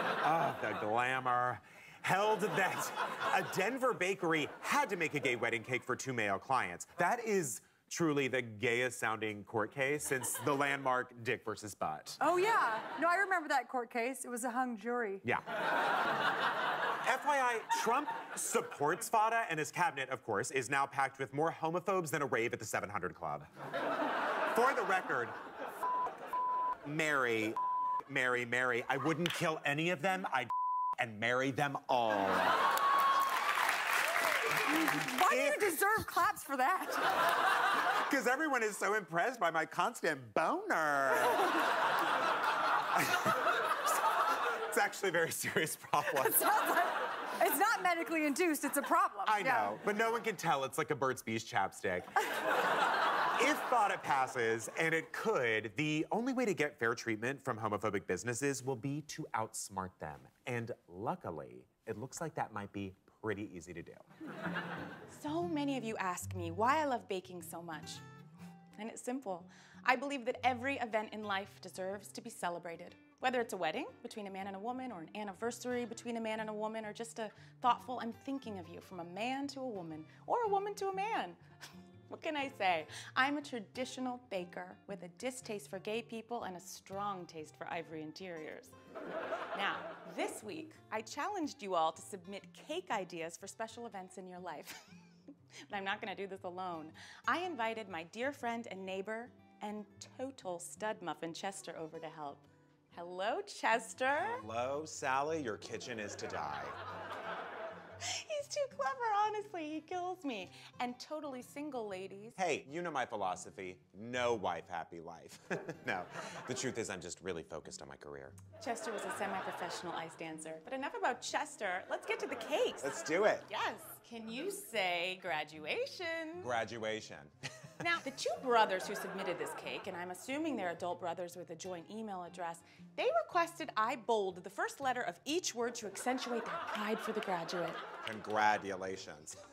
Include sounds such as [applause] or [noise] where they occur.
oh, the glamour. Held that a Denver bakery had to make a gay wedding cake for two male clients. That is truly the gayest sounding court case since the landmark Dick versus Butt. Oh, yeah. No, I remember that court case. It was a hung jury. Yeah. [laughs] Trump supports FADA, and his cabinet, of course, is now packed with more homophobes than a rave at the 700 Club. For the record, Mary, Mary, Mary, I wouldn't kill any of them. I'd and marry them all. Why do you deserve claps for that? Because everyone is so impressed by my constant boner. [laughs] it's actually a very serious problem. It sounds like it's not medically induced, it's a problem. I Yeah. know, but no one can tell. It's like a Burt's Bees chapstick. [laughs] if FADA passes, and it could, the only way to get fair treatment from homophobic businesses will be to outsmart them. And luckily, it looks like that might be pretty easy to do. So many of you ask me why I love baking so much. And it's simple. I believe that every event in life deserves to be celebrated. Whether it's a wedding between a man and a woman, or an anniversary between a man and a woman, or just a thoughtful I'm thinking of you from a man to a woman, or a woman to a man. [laughs] what can I say? I'm a traditional baker with a distaste for gay people and a strong taste for ivory interiors. [laughs] Now, this week, I challenged you all to submit cake ideas for special events in your life. [laughs] [laughs] but I'm not gonna do this alone. I invited my dear friend and neighbor and total stud muffin Chester over to help. Hello, Chester. Hello, Sally. Your kitchen is to die. Clever, honestly. He kills me. And totally single ladies. Hey, you know my philosophy no wife, happy life. [laughs] no, the truth is, I'm just really focused on my career. Chester was a semi professional ice dancer. But enough about Chester. Let's get to the cakes. Let's do it. Yes. Can you say graduation? Graduation. [laughs] Now, the two brothers who submitted this cake, and I'm assuming they're adult brothers with a joint email address, they requested I bold the first letter of each word to accentuate their pride for the graduate. Congratulations.